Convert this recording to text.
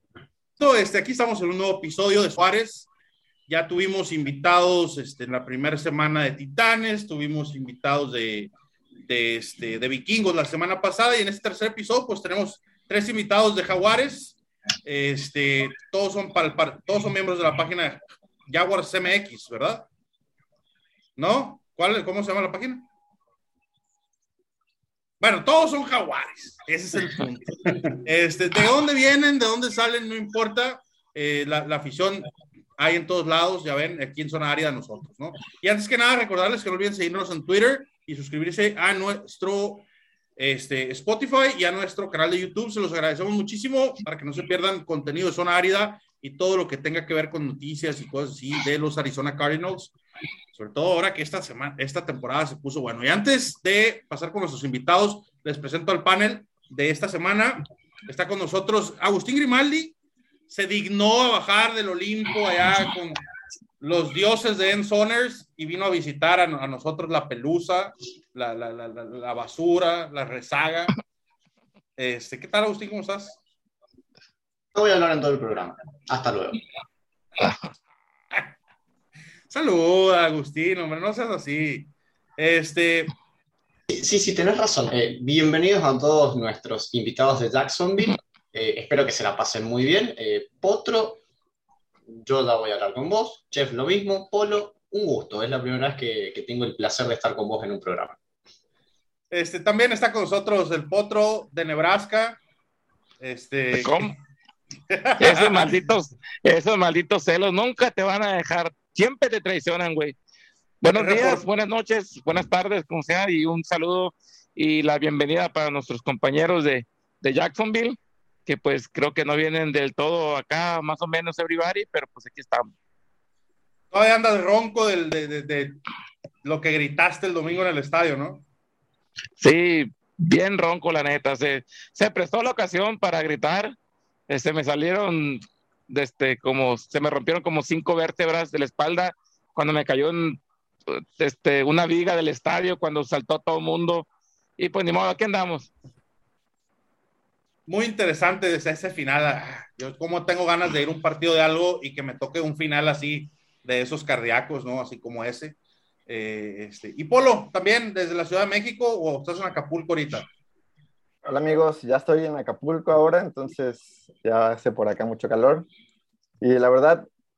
este, aquí estamos en un nuevo episodio de Suárez. Ya tuvimos invitados este, en la primera semana de Titanes, tuvimos invitados de, de, este, de Vikingos la semana pasada y en este tercer episodio pues tenemos tres invitados de Jaguares. Este, todos son, para, todos son miembros de la página Jaguars MX, ¿verdad? ¿No? ¿Cuál, ¿Cómo se llama la página? Bueno, todos son jaguares, ese es el punto. Este, ¿De dónde vienen? ¿De dónde salen? No importa. Eh, la, la, afición hay en todos lados, ya ven, aquí en Zona Árida nosotros, ¿no? Y antes que nada, recordarles que no olviden seguirnos en Twitter y suscribirse a nuestro este, Spotify y a nuestro canal de YouTube. Se los agradecemos muchísimo para que no se pierdan contenido de Zona Árida y todo lo que tenga que ver con noticias y cosas así de los Arizona Cardinals. Sobre todo ahora que esta semana, esta temporada se puso bueno. Y antes de pasar con nuestros invitados, les presento al panel de esta semana. Está con nosotros Agustín Grimaldi. Se dignó a bajar del Olimpo allá con los dioses de Ensoners y vino a visitar a, a nosotros la pelusa, la, la, la, la, basura, la rezaga. Este, ¿Qué tal, Agustín? ¿Cómo estás? No voy a hablar en todo el programa. Hasta luego. Salud, Agustín, hombre, no seas así. Este. Sí, sí, tenés razón. Eh, bienvenidos a todos nuestros invitados de Jacksonville. Eh, espero que se la pasen muy bien. Eh, Potro, yo la voy a hablar con vos. Chef, lo mismo. Polo, un gusto. Es la primera vez que, que, tengo el placer de estar con vos en un programa. Este, también está con nosotros el Potro de Nebraska. Este. ¿Cómo? esos malditos, esos malditos celos nunca te van a dejar. Siempre te traicionan, güey. Buenos días, buenas noches, buenas tardes, como sea, y un saludo y la bienvenida para nuestros compañeros de, de Jacksonville que pues creo que no vienen del todo acá, más o menos everybody, pero pues aquí estamos. Todavía andas ronco del, de, de, de, lo que gritaste el domingo en el estadio, ¿no? Sí, bien ronco, la neta. Se, se prestó la ocasión para gritar. Este, me salieron, este, como, se me rompieron como cinco vértebras de la espalda cuando me cayó en, este, una viga del estadio, cuando saltó todo el mundo. Y pues ni modo, aquí andamos muy interesante desde ese final. Yo como tengo ganas de ir a un partido de algo y que me toque un final así de esos cardíacos, ¿no? Así como ese. Eh, este. Y Polo, también desde la Ciudad de México o estás en Acapulco ahorita? Hola amigos, ya estoy en Acapulco ahora, entonces ya hace por acá mucho calor. Y la verdad,